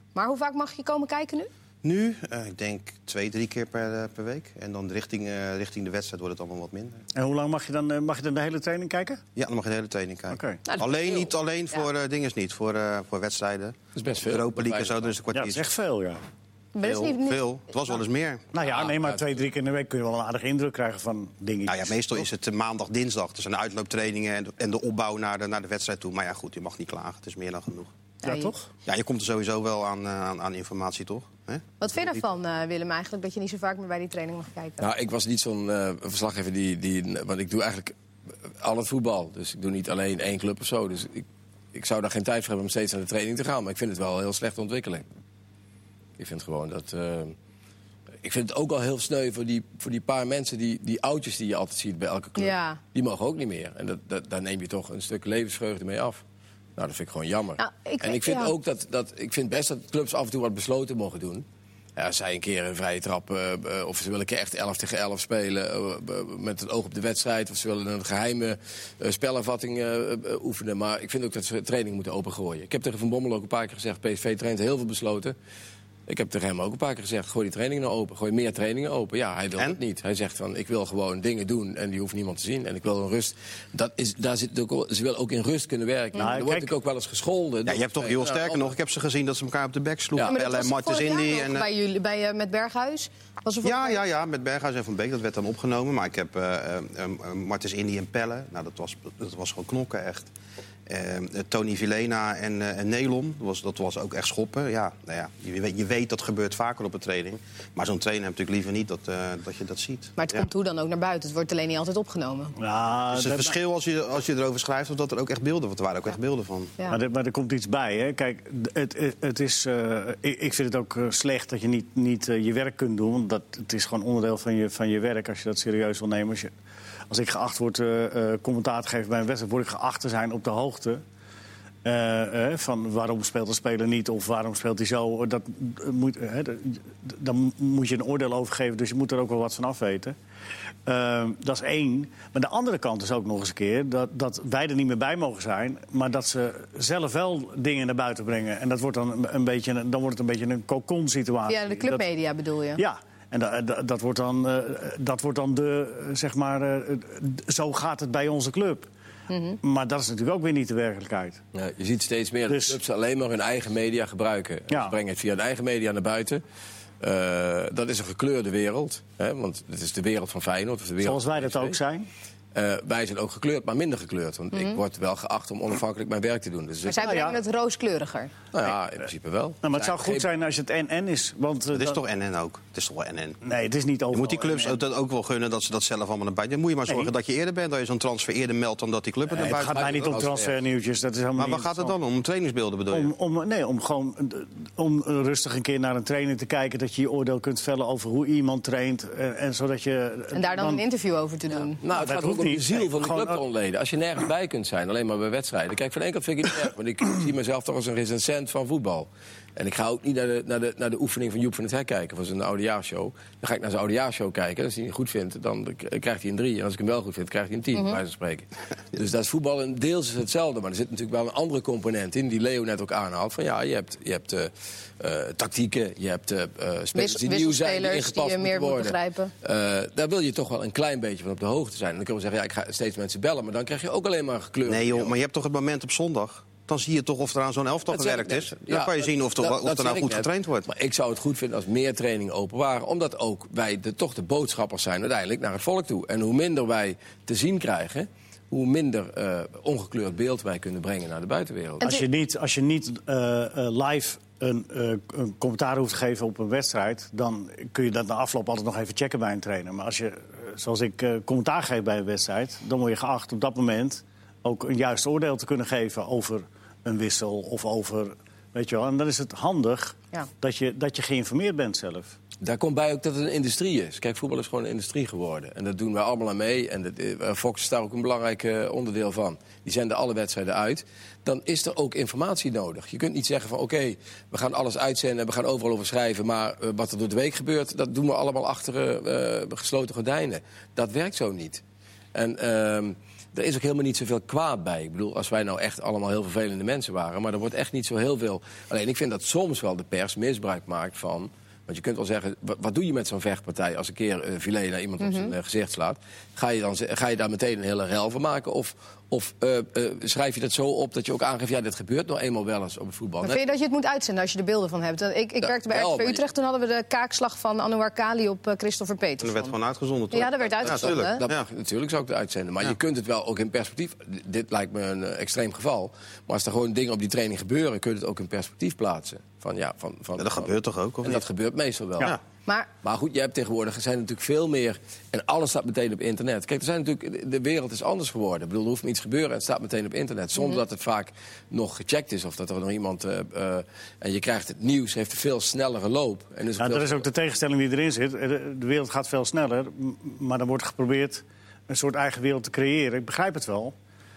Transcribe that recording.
Maar hoe vaak mag je komen kijken nu? nu, eh, ik denk twee, drie keer per, eh, per week. En dan richting, eh, richting de wedstrijd wordt het allemaal wat minder. En hoe lang mag je dan, eh, mag je dan de hele training kijken? Ja, dan mag je de hele training kijken. Oké. dat is alleen veel. niet alleen Ja. voor eh dingen niet, voor, eh, voor wedstrijden. Dat is best veel. Europa League en zo, dus dan is een Ja, kwartier. dat is echt veel, ja. Maar dat is veel, niet- niet- veel. Het was wel eens meer. Nou ja, Ah, nee, maar uit- twee, drie keer in de week kun je wel een aardige indruk krijgen van dingen. Nou ja, meestal is het eh, maandag, dinsdag. Er zijn uitlooptrainingen en de, en de opbouw naar de, naar de wedstrijd toe. Maar ja, goed, je mag niet klagen. Het is meer dan genoeg. Ja, toch? Ja, je komt er sowieso wel aan, eh, aan, aan informatie, toch? Hè? Wat vind je daarvan, eh, Willem, eigenlijk? Dat je niet zo vaak meer bij die training mag kijken? Nou, ik was niet zo'n eh, verslaggever die, die. Want ik doe eigenlijk al het voetbal. Dus ik doe niet alleen één club of zo. Dus ik, ik zou daar geen tijd voor hebben om steeds naar de training te gaan. Maar ik vind het wel een heel slechte ontwikkeling. Ik vind gewoon dat. eh, ik vind het ook al heel sneu voor die, voor die paar mensen, die, die oudjes die je altijd ziet bij elke club. Ja. Die mogen ook niet meer. En dat, dat, daar neem je toch een stuk levensvreugde mee af. Nou, dat vind ik gewoon jammer. Nou, ik en weet- ik vind ja. ook dat, dat ik vind best dat clubs af en toe wat besloten mogen doen. Ja, als zij een keer een vrije trap, eh, eh, of ze willen een keer echt 11 tegen 11 spelen eh, eh, met het oog op de wedstrijd, of ze willen een geheime eh, spelervatting eh, eh, oefenen. Maar ik vind ook dat ze training moeten opengooien. Ik heb tegen Van Bommel ook een paar keer gezegd, PSV traint heel veel besloten. Ik heb tegen hem ook een paar keer gezegd, gooi die trainingen nou open, gooi meer trainingen open. Ja, hij wil En? het niet. Hij zegt van, ik wil gewoon dingen doen en die hoeft niemand te zien. En ik wil een rust. Dat is, daar zit ook, wel- ze wil ook in rust kunnen werken. Nou, Dan word kijk- ik ook wel eens gescholden. Ja, je hebt toch heel sterker sterker nog. Ik heb ze gezien dat ze elkaar op de bek sloegen. maar dat Ellen was en toch Martens vorig Indy. jaar nog En, eh, bij jullie, bij, eh, met Berghuis? Was er vorig ja, jaar- ja, ja, met Berghuis en Van Beek. Dat werd dan opgenomen. Maar ik heb eh eh, eh, Martens Indy en Pelle. Nou, dat was, dat was gewoon knokken, echt. Eh, eh, Tony Villena en, eh, en Nelon. Dat was, dat was ook echt schoppen. Ja, nou ja, je, weet, je weet dat gebeurt vaker op een training. Maar zo'n trainer heeft natuurlijk liever niet dat, eh, dat je dat ziet. Maar het Ja. Dus komt hoe dan ook naar buiten. Het wordt alleen niet altijd opgenomen. Ja, Het is dat- het verschil als je, als je erover schrijft, of dat er ook echt beelden, want er waren ook echt beelden van. Ja. Maar, er, maar er komt iets bij, hè? Kijk, het, het, het is, eh, ik, ik vind het ook eh, slecht dat je niet, niet eh, je werk kunt doen. Want dat, het is gewoon onderdeel van je, van je werk als je dat serieus wil nemen. Als, je, als ik geacht word eh, eh, commentaar te geven bij een wedstrijd, word ik geacht te zijn op de hoogte. eh, eh, van waarom speelt de speler niet of waarom speelt hij zo. Dat, eh, moet, eh, hè, dat- dan moet je een oordeel over geven, dus je moet er ook wel wat van afweten. Ehm, dat is één. Maar de andere kant is ook nog eens een keer dat, dat wij er niet meer bij mogen zijn, maar dat ze zelf wel dingen naar buiten brengen. En dat wordt dan een, een beetje, een- dan wordt het een beetje een cocon-situatie. Via de Dat- clubmedia bedoel je? ja, en da- da- dat, wordt dan, eh, dat wordt dan de, eh, zeg maar, eh, d- zo gaat het bij onze club. Mhm. Maar dat is natuurlijk ook weer niet de werkelijkheid. Ja, je ziet steeds meer dat Dus- clubs alleen maar hun eigen media gebruiken. Ja. Ze brengen het via hun eigen media naar buiten. Eh, dat is een gekleurde wereld. Hè, want het is de wereld van Feyenoord. Of de wereld Zoals wij dat van PSV. ook zijn. Nou, Eh, wij zijn ook gekleurd, maar minder gekleurd. Want Mhm. ik word wel geacht om onafhankelijk mijn werk te doen. Dus Maar ik- zij Nou ja. brengen het rooskleuriger. nou ja, in principe wel. Nou, maar het zou Zij- goed zijn als het NN is. Want, eh, Het is dat- toch NN ook? Het is toch wel NN? Nee, het is niet Je overal. moet die clubs NN. ook- dat ook wel gunnen dat ze dat zelf allemaal naar buiten... Dan moet je maar zorgen Nee. dat je eerder bent, dat je zo'n transfer eerder meldt... dan dat die club het Nee, naar het buiten gaat mij niet om transfernieuwtjes. Dat is helemaal Maar niet waar gaat het interessant. dan om? Om Trainingsbeelden bedoel je? Om, om, nee, om gewoon eh, om rustig een keer naar een trainer te kijken. Dat je je oordeel kunt vellen over hoe iemand traint. En, en zodat je, En daar dan een interview over te doen. Nou, het dat gaat ook hoeft om de niet. ziel Nee, van de gewoon- clubontleden. Als je nergens bij kunt zijn, alleen maar bij wedstrijden. Kijk, van de ene kant vind ik het niet erg, want ik zie mezelf toch als een recensent van voetbal. En ik ga ook niet naar de, naar de, naar de oefening van Joep van het Hek kijken, van zijn oudejaarshow. Dan ga ik naar zijn oudejaarshow kijken. Als hij het goed vindt, dan k- krijgt hij een drie. En als ik hem wel goed vind, krijgt hij een tien, Mhm. bij wijze van spreken. Dus dat is voetbal en deels is hetzelfde. Maar er zit natuurlijk wel een andere component in, die Leo net ook aanhaalt. Van ja, je hebt, je hebt eh, eh, tactieken, je hebt eh eh, spelers die nieuw zijn, die wisselspelers ingepast die je meer moeten moet worden. begrijpen. Eh, daar wil je toch wel een klein beetje van op de hoogte zijn. En dan kunnen we zeggen, ja, ik ga steeds mensen bellen. Maar dan krijg je ook alleen maar gekleurd. Nee joh, maar je hebt toch het moment op zondag? Dan zie je toch of er aan zo'n elftal Dat zeg ik gewerkt is. net. Dan Ja, kan je dat- zien of, er- dat- of dat er zeg nou ik goed net. getraind wordt. Maar ik zou het goed vinden als meer trainingen open waren. Omdat ook wij de, toch de boodschapper zijn uiteindelijk naar het volk toe. En hoe minder wij te zien krijgen... hoe minder eh, ongekleurd beeld wij kunnen brengen naar de buitenwereld. Als je niet, als je niet eh, eh, live een, eh, een commentaar hoeft te geven op een wedstrijd, dan kun je dat na afloop altijd nog even checken bij een trainer. Maar als je, eh, zoals ik, eh, commentaar geef bij een wedstrijd, dan word je geacht op dat moment ook een juist oordeel te kunnen geven over een wissel of over. Weet je wel, en dan is het handig Ja. dat, je, dat je geïnformeerd bent zelf. Daar komt bij ook dat het een industrie is. Kijk, voetbal is gewoon een industrie geworden. En dat doen wij allemaal aan mee. En dat, eh, Fox is daar ook een belangrijk eh, onderdeel van. Die zenden alle wedstrijden uit. Dan is er ook informatie nodig. Je kunt niet zeggen van oké, we gaan alles uitzenden... en we gaan overal over schrijven, maar eh, wat er door de week gebeurt... dat doen we allemaal achter eh, gesloten gordijnen. Dat werkt zo niet. En ehm, er is ook helemaal niet zoveel kwaad bij. Ik bedoel, als wij nou echt allemaal heel vervelende mensen waren... maar er wordt echt niet zo heel veel... Alleen ik vind dat soms wel de pers misbruik maakt van... Want je kunt wel zeggen, wat, wat doe je met zo'n vechtpartij... als een keer eh filet naar iemand op zijn eh, gezicht slaat? Ga je, dan, ze- ga je daar meteen een hele rel van maken? Of, of eh, eh, schrijf je dat zo op dat je ook aangeeft... ja, dit gebeurt nou eenmaal wel eens op het voetbal. Maar Net- vind je dat je het moet uitzenden als je er beelden van hebt? Want Ik, ik Ja, werkte bij wel, RTV maar je- Utrecht, toen hadden we de kaakslag van Anouar Kali op eh, Christopher En er werd Peters. gewoon uitgezonden, toch? Ja, dat werd uitgezonden. tuurlijk. Dat, Ja. Natuurlijk zou ik het uitzenden. Maar je kunt het wel ook in perspectief. D- Dit lijkt me een eh, extreem geval. Maar als er gewoon dingen op die training gebeuren, kun je het ook in perspectief plaatsen. Van, ja, van, van, Ja, dat van- gebeurt toch ook, of En dat niet? gebeurt meestal wel. Ja. Maar Maar goed, je hebt tegenwoordig zijn er natuurlijk veel meer. En alles staat meteen op internet. Kijk, er zijn natuurlijk, de wereld is anders geworden. Ik bedoel, er hoeft me iets gebeuren en het staat meteen op internet. Zonder Mhm. dat het vaak nog gecheckt is of dat er nog iemand. eh, eh, en je krijgt het nieuws, heeft een veel snellere loop. En is ook Nou, veel- dat is ook de tegenstelling die erin zit. Eh, De de wereld gaat veel sneller, m- maar dan wordt geprobeerd een soort eigen wereld te creëren. Ik begrijp het wel,